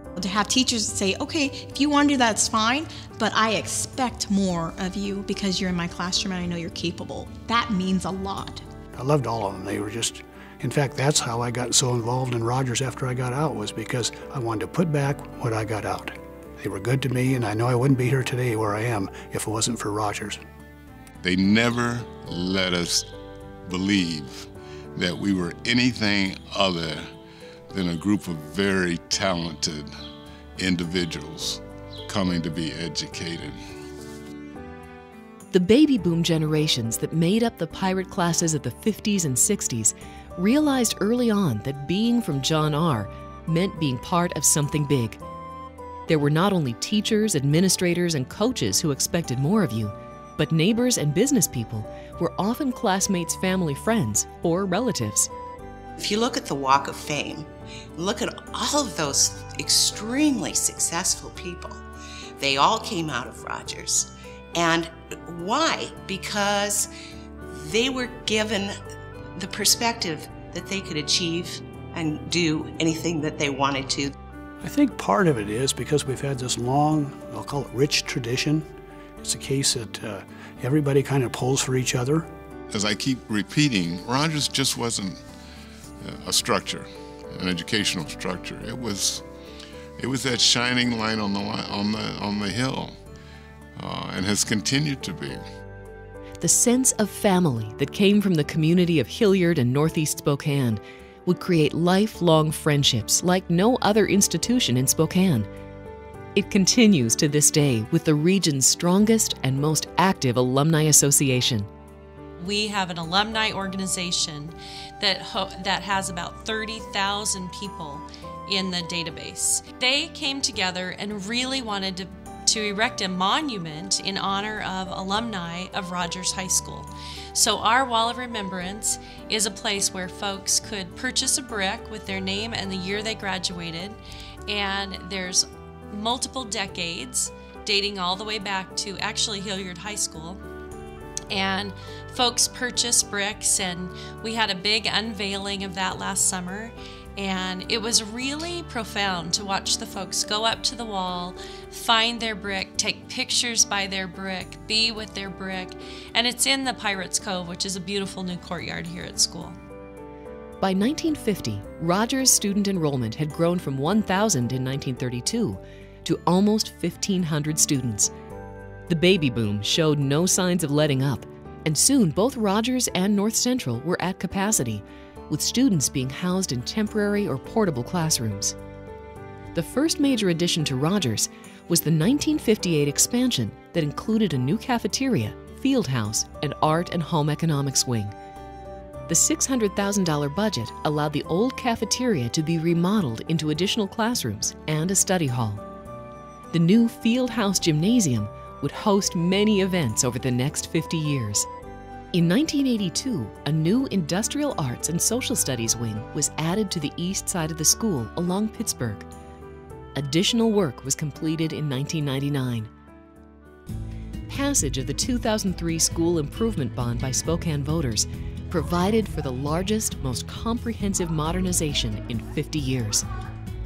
To have teachers say, okay, if you want to do that, it's fine, but I expect more of you because you're in my classroom and I know you're capable. That means a lot. I loved all of them. They were just, in fact, that's how I got so involved in Rogers after I got out, was because I wanted to put back what I got out. They were good to me, and I know I wouldn't be here today where I am if it wasn't for Rogers. They never let us believe that we were anything other than a group of very talented individuals coming to be educated. The baby boom generations that made up the pirate classes of the 50s and 60s realized early on that being from John R. meant being part of something big. There were not only teachers, administrators, and coaches who expected more of you, but neighbors and business people were often classmates' family friends or relatives. If you look at the Walk of Fame, look at all of those extremely successful people. They all came out of Rogers. And why? Because they were given the perspective that they could achieve and do anything that they wanted to. I think part of it is because we've had this long, I'll call it rich tradition. It's a case that uh, everybody kind of pulls for each other. As I keep repeating, Rogers just wasn't a structure, an educational structure. It was, it was that shining light on the on the on the hill, uh, and has continued to be. The sense of family that came from the community of Hillyard and Northeast Spokane would create lifelong friendships like no other institution in Spokane. It continues to this day with the region's strongest and most active alumni association. We have an alumni organization that that has about 30,000 people in the database. They came together and really wanted to to erect a monument in honor of alumni of Rogers High School. So, our Wall of Remembrance is a place where folks could purchase a brick with their name and the year they graduated, and there's multiple decades dating all the way back to actually Hillyard High School. And folks purchased bricks, and we had a big unveiling of that last summer. And it was really profound to watch the folks go up to the wall, find their brick, take pictures by their brick, be with their brick. And it's in the Pirates Cove, which is a beautiful new courtyard here at school. By 1950, Rogers' student enrollment had grown from 1,000 in 1932 to almost 1,500 students. The baby boom showed no signs of letting up, and soon both Rogers and North Central were at capacity, with students being housed in temporary or portable classrooms. The first major addition to Rogers was the 1958 expansion that included a new cafeteria, field house, and art and home economics wing. The $600,000 budget allowed the old cafeteria to be remodeled into additional classrooms and a study hall. The new field house gymnasium would host many events over the next 50 years. In 1982, a new Industrial Arts and Social Studies wing was added to the east side of the school along Pittsburgh. Additional work was completed in 1999. Passage of the 2003 School Improvement Bond by Spokane voters provided for the largest, most comprehensive modernization in 50 years.